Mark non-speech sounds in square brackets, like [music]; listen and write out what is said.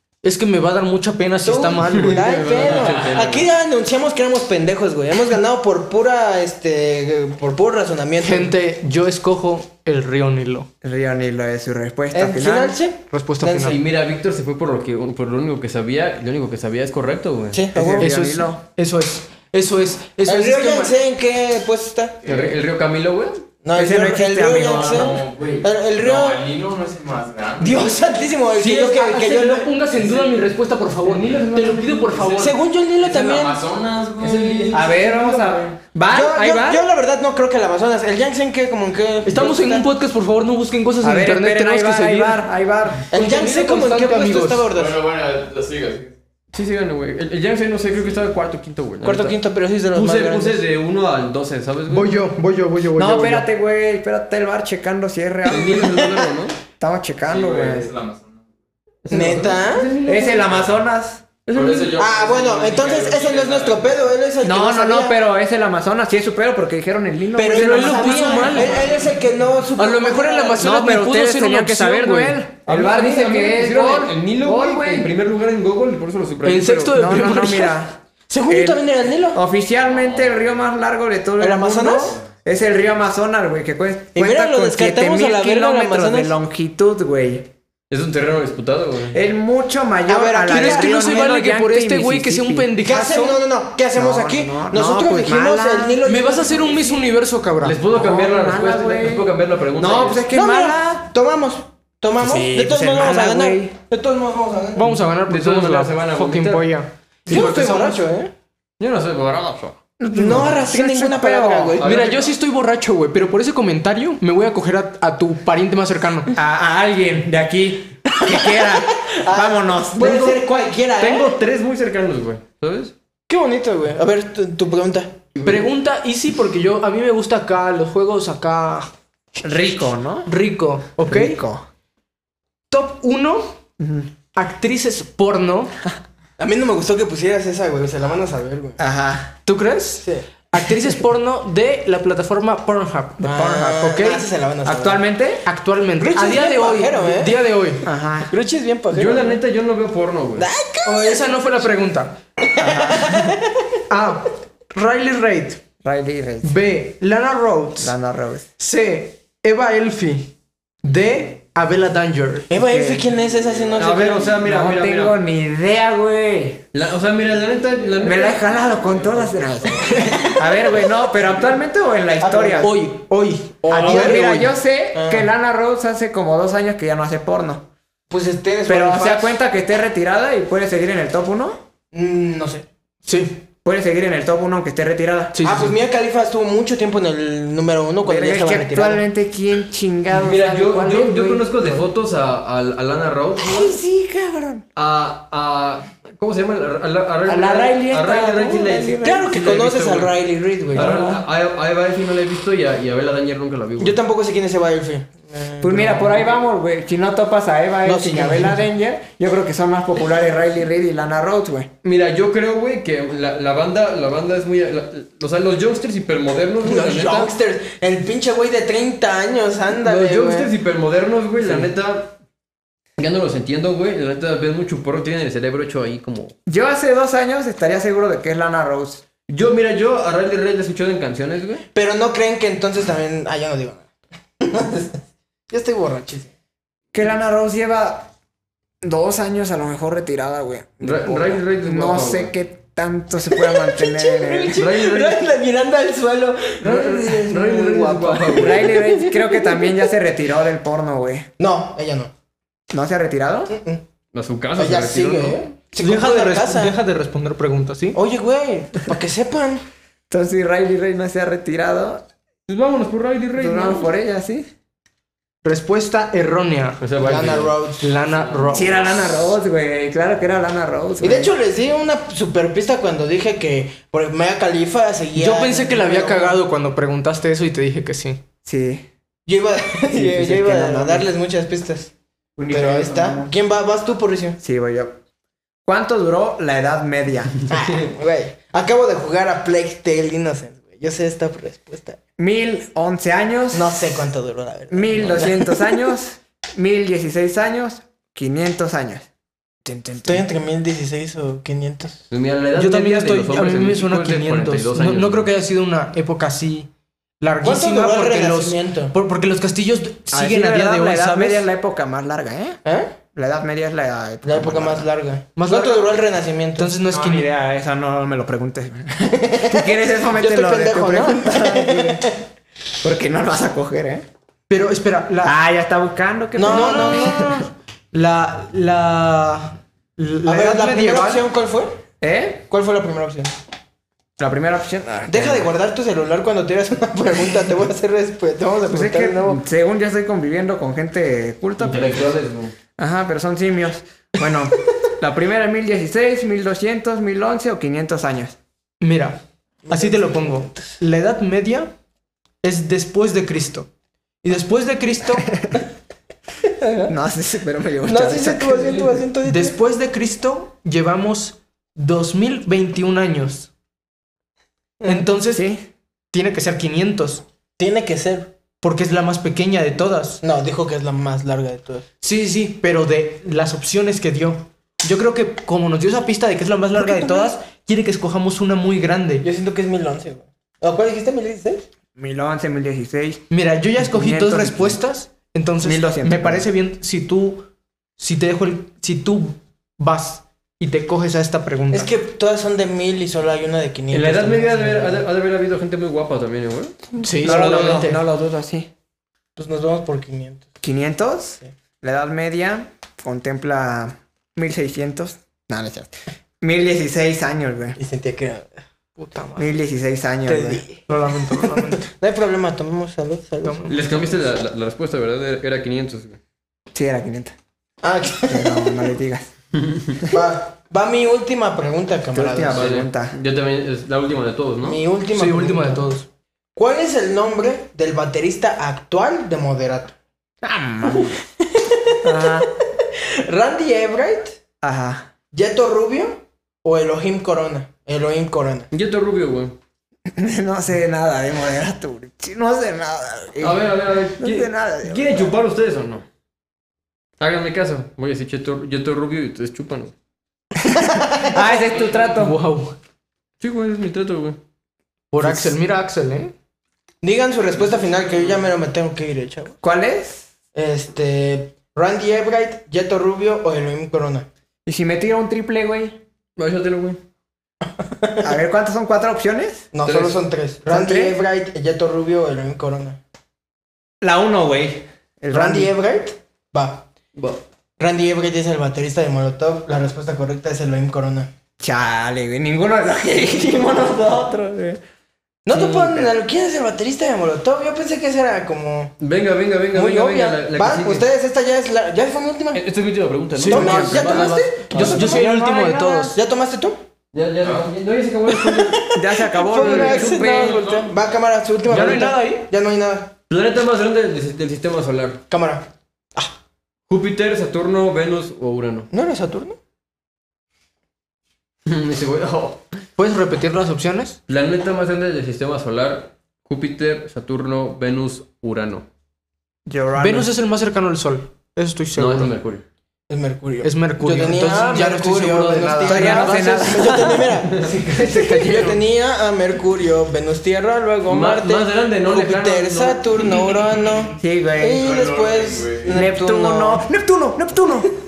Es que me va a dar mucha pena si está mal, güey. Ay, pedo. pena, Aquí ya anunciamos que éramos pendejos, güey. Hemos ganado por pura, este, por puro razonamiento. Gente, yo escojo el río Nilo. Río Nilo es su respuesta ¿En final. final, sí? Respuesta Dense. Y final. mira, Víctor se fue por lo que por lo único que sabía, lo único que sabía es correcto, güey. Sí, a Es huevo. el Eso río es. Nilo. Eso es. Eso es. Eso el es río esquema. Yangtze, ¿en qué puesto está? El, ri- el río Camilo, güey. No, el Ese río, no existe, el río amigo, Yangtze. Ah, No, güey. el, el río. No, el Nilo no es el más grande. Dios santísimo, el Sí, que yo, es que, que yo no lo- pongas en duda mi respuesta, por favor. Te lo pido, por favor. Según yo, el Nilo Es el también. Amazonas, güey. A ver, vamos a ver. ¿Va? Yo, ¿Ahí yo- va? yo la verdad no creo que el Amazonas. El Yangtze, ¿en qué? Como en qué. Estamos en un podcast, por favor, no busquen cosas A en ver, internet. esperen, ahí Tenemos va, que ahí seguir. va, ahí va. El Yangtze, Contenido ¿como en qué constante, puesto amigos. estaba, Ordaz? Bueno, bueno, lo sigo. así. Sí, sí, gano, güey. El, el Yangtze, no sé, creo que estaba cuarto, quinto, güey. la Cuarto, neta. quinto, pero sí es de los más Puse, grandes. puse de 1 al 12, ¿sabes, güey? Voy yo, voy yo, voy yo, voy yo. No, voy yo. espérate, güey. Espérate el bar checando si es El real. Nilo es el número, ¿no? Estamos Ah, Sí, checando, güey, güey. es el Amazonas. ¿Neta? Es el Amazonas. Por eso yo- Ah, bueno, entonces ese no es nuestro pedo, él es el que No, no, no, sabía. pero es el Amazonas. Sí es su pedo porque dijeron el Nilo. Pero güey, él es el no lo Amazonas. puso mal. Él, él es el que no supo. A lo mejor el Amazonas No, ni pero pudo ustedes ser una tenían que opción, saber, güey. güey. El bar dice que es gol. El Nilo, Gol, güey. En primer lugar en Google, por eso lo superé. En sexto de No, no, no, primaria. mira. Según El- yo también era el Nilo. Oficialmente el río más largo de todo el, ¿El mundo Amazonas? es el río Amazonas, güey, que cuesta, Y mira, cuenta lo con descartamos a la 7000 verga, el kilómetros de Amazonas. longitud, güey. Es un terreno disputado, güey. Es mucho mayor A ver, a la aquí del Pero es que río no se Nilo, vale que por Yangtze y este güey que sea un Mississippi. ¿Qué hacemos? No, pendejazo. no, no. ¿Qué hacemos No, aquí? no, no, Nosotros pues, dijimos mala. el Nilo. Me vas a hacer un Miss Universo, cabrón. Les puedo cambiar No, la mala, respuesta, güey. les puedo cambiar la pregunta. No, güey. pues es que No, es mira, mala. Tomamos. Tomamos. Sí, de todos pues, modos vamos a mala, ganar. güey. De todos modos vamos a ganar. Vamos a ganar De porque todas somos la maneras se van a fucking vomitar. polla. Yo no estoy borracho, ¿eh? Yo no soy borracho. No arrastré yo soy ninguna peor. palabra, güey. A ver, Mira, amigo. yo sí estoy borracho, güey, pero por ese comentario me voy a coger a, a tu pariente más cercano. A, a alguien de aquí que quiera. Vámonos. Puede ser cualquiera, ¿eh? Tengo tres muy cercanos, güey. ¿Sabes? Qué bonito, güey. A ver, tu, tu pregunta. Pregunta easy porque yo a mí me gusta acá los juegos acá Rico, ¿no? rico, ¿ok? Rico. Top 1 actrices porno. A mí no me gustó que pusieras esa, güey. Se la van a saber, güey. Ajá. ¿Tú crees? Sí. Actrices porno de la plataforma Pornhub. De Ah, Pornhub, ¿ok? esa se la van a saber. ¿Actualmente? Actualmente, Richie a es día bien de hoy, pajero, ¿eh? día de hoy. Ajá. Gruchi es bien pajero. Yo, la neta, yo no veo porno, güey. Oh, esa no fue la pregunta. A. Riley Reid. Riley Reid. B. Lana Rhodes. Lana Rhodes. C. Eva Elfie. D. Abela Danger. Eva Elfi, ¿quién Eh, es esa? Si no sé A ver, quién o sea, mira, no mira, mira. tengo ni idea, güey. La- o sea, mira, la neta, la neta. Me la he jalado con todas las. A ver, güey, no, pero actualmente o en la historia. Hoy, hoy. A a ver, día de mira, hoy. yo sé Ah. que Lana Rhodes hace como dos años que ya no hace porno. Pues este es Pero Spotify. se da cuenta que esté retirada y puede seguir en el top 1. Mm, no sé. Sí. Puede seguir en el top 1 aunque esté retirada. sí, ah, sí, pues sí. Mia Khalifa estuvo mucho tiempo en el número uno cuando Verga, ya es estaba que retirada. actualmente, ¿quién chingado? Mira, sabe yo, cuál yo, es, yo güey? conozco de fotos a, a, a Lana Rhodes, Ay, sí, cabrón. a, a... ¿Cómo se llama? A, la- A la Riley A Riley esta, Reid sí ¿no? la- Riley sí la he Claro que visto, conoces güey. al Riley Reid, güey. A, a- a Eva Elfie no la he visto y a, y a Bella Danger nunca la vi, güey. Yo tampoco sé quién es Eva Elfi. Eh, Pues mira, por ahí vamos, güey. Si no topas a Eva No, Elfie sí. y a Bella Danger, yo creo que son más populares Riley Reid y Lana Rhodes, güey. Mira, yo creo, güey, que la, la banda la banda es muy... la- o sea, los youngsters hipermodernos, güey, la Los neta... youngsters, el pinche güey de 30 años, ándale. Los youngsters güey. hipermodernos, güey, la neta... Ya no los entiendo, güey. La neta, ves mucho porro, tienen el cerebro hecho ahí como... Yo hace dos años estaría seguro de que es Lana Rhodes. Yo, mira, yo a Riley Reid la he escuchado en canciones, güey. Pero no creen que entonces también. Ah, ya no digo nada. [laughs] Yo estoy borrachísimo. Que Lana Rhodes lleva dos años a lo mejor retirada, güey. Ra- Riley Reid es No guapa, sé güey. qué tanto se puede mantener en [laughs] el... [laughs] Riley Reid- Riley mirando al suelo. Riley Reid es muy guapa, güey. Riley Reid creo que también ya se retiró del porno, güey. No, ella no. ¿No se ha retirado? [laughs] A su casa Ella se retiró, sigue, ¿no? ¿eh? Se Deja, compró de una res- casa. deja de responder preguntas, ¿sí? Oye, güey, para que [laughs] sepan. Entonces, si Riley Reid no se ha retirado, Pues vámonos por Riley Reid, pues ¿no? vamos por ella, ¿sí? Respuesta errónea. O sea, Lana Riley. Rhodes. Lana Rhodes. Sí, era Lana Rhodes, güey. Claro que era Lana Rhodes. Y güey. de hecho les di una super pista cuando dije que por Maya Califa seguía. Yo pensé que la había Pero- cagado cuando preguntaste eso y te dije que sí. Sí. Yo iba, [laughs] yo- pues yo es iba que no a mames. darles muchas pistas. Pero ahí está. ¿Quién va? ¿Vas tú, [laughs] Porricio? Sí, voy yo. ¿Cuánto duró la Edad [laughs] Media? Ah, güey. Acabo de jugar a Plague Tale Innocent, güey. Yo sé esta respuesta. ¿Mil once años? No sé cuánto duró, la verdad. ¿Mil doscientos años? ¿Mil dieciséis años? ¿Quinientos años? Tin, tin, Estoy tin. entre 1016 o 500. Pues mira, la edad Yo también media de estoy. los A hombres mí en me México suena es de 500. 42 No, años, no creo que güey. haya sido una época así ¿Cuánto larguísima. duró el Porque los, Renacimiento? por- porque los castillos Ah, siguen sí, a día ¿verdad? de La hoy, Edad Media es ¿sabes? la época más larga, ¿eh? ¿Eh? La Edad Media es la época, La época más larga. Más ¿Cuánto larga. duró el Renacimiento? Entonces no es No, que... ni idea, eso no me lo preguntes. [laughs] Si quieres eso, mételo de tu pendejo, ¿no? pregunta. [laughs] Porque no lo vas a coger, ¿eh? Pero espera, la... Ah, ya está buscando. ¿qué No, pedo? [laughs] no, no. La... La... La A ver, edad la primera medieval- opción, ¿cuál fue? ¿Eh? ¿Cuál fue la primera opción? La primera opción. ah, Deja de guardar tu celular cuando te hagas una pregunta. Te voy a hacer después. Te vamos a Pues es preguntar que, de nuevo. según ya estoy conviviendo con gente culta, pero- Intelectuales, güey. Ajá, pero son simios. Bueno, la primera 1016, 1200, 1011 o 500 años. Mira, así te lo pongo. La Edad Media es después de Cristo. Y después de Cristo, No sé, si- pero me llevo No, sí, sí, tu asiento, tu asiento. sí, tú. después de Cristo llevamos 2021 años. Entonces, Sí. tiene que ser 500, Tiene que ser. porque es la más pequeña de todas. No, dijo que es la más larga de todas. Sí, sí, pero de las opciones que dio. Yo creo que como nos dio esa pista de que es la más larga de todas, quiere que escojamos una muy grande. Yo siento que es 1011, güey. ¿O cuál dijiste? ¿1016? 1011, 1016. Mira, yo ya escogí 500. dos respuestas, entonces 1200, me ¿no? parece bien si tú, si te dejo el, si tú vas y te coges a esta pregunta. Es que todas son de 1000 y solo hay una de 500. En la Edad también. Media ha de haber- ha de ha de haber habido gente muy guapa también, güey. sí, No lo dudo, seguramente. no lo dudo, sí. Pues nos vamos por 500. 500. Sí. La Edad Media contempla 1600. No, no es cierto. 1016 años, güey. Y sentía que era. Puta madre. 1016 años, Te güey. di. Lo lamento, lo [laughs] lamento. No hay problema, tomemos salud, salud. Toma. Les cambiaste la, la- la respuesta, ¿verdad? Era 500, güey. Sí, era 500. Ah, ok. Pero no le digas. va, va mi última pregunta, última camaradas. Vale. Pregunta. Yo también, es la última de todos, ¿no? Ah, Mi última. Soy el pregunta. último de todos. ¿Cuál es el nombre del baterista actual de Moderato? Ajá. ¿Randy Ebright? Ajá. [laughs] ¿Yeto Rubio? ¿O Elohim Corona? Elohim Corona. Yo te rubio, güey. No sé nada de moderato, güey. Sí, No sé nada. güey. A ver, a ver, a ver. No ¿Qui- sé nada de- ¿Quieren chupar ustedes o no? Háganme caso. Voy a decir Cheto- Yeto Rubio y ustedes chupan, güey. Ah, ese es tu trato. Wow. Sí, güey, es mi trato, güey. Por Axel, mira a Axel, ¿eh? Digan su respuesta final que yo ya mero me tengo que ir, eh, chavo. ¿Cuál es? Este. ¿Randy Ebright, Yeto Rubio o Elohim Corona? ¿Y si me tiro un triple, güey? Bájatelo, güey. A ver, ¿cuántas son cuatro opciones? No, Tres. solo son tres. Randy tres? Ebright, Yeto Rubio o Elohim Corona. La uno, güey. El Randy. Randy Ebright, va. Randy Ebright es el baterista de Molotov. La respuesta correcta es Elohim Corona. Chale, güey. Ninguno de los [laughs] que dijimos nosotros, güey. No te ponen a lo quién es el baterista de Molotov. Yo pensé que esa era como Venga, venga, venga, muy venga, obvia. venga. La, la Va, que sigue. ustedes, esta ya es la. ¿Ya fue mi última? Esta Eh, es mi última pregunta, ¿no? Sí, Venga, Toma, venga, ¿ya va, va, tomaste? va. Yo, yo soy el último de todos. ¿Ya tomaste tú? Ya, ya, ya, ya, ya se acabó esto, güey. Ya se acabó, Fue una güey. vez, no, Supe. voltea. Va, cámara, su última ¿Ya no hay pregunta. nada ahí? Ya no hay nada. Planeta más grande del, del sistema solar. Cámara. Júpiter, Saturno, Venus o [laughs] Urano. ¿No era Saturno? Ese güey, oh. ¿Puedes repetir las opciones? Planeta más grande del sistema solar. Júpiter, Saturno, Venus, Urano. Llorando. Venus es el más cercano al Sol. Eso estoy No, seguro. es Mercurio. Es Mercurio. Es Mercurio. Yo tenía Entonces ya no estoy Mercurio, seguro de Venus, nada. Tierra, Ya no sé entonces, Yo tenía, [laughs] mira, yo tenía a Mercurio, Venus, Tierra, luego Más- Marte, más grande, no Júpiter, lejano, no. Saturno, Urano, Sí, güey. y después güey. Neptuno. Neptuno. Neptuno, Neptuno.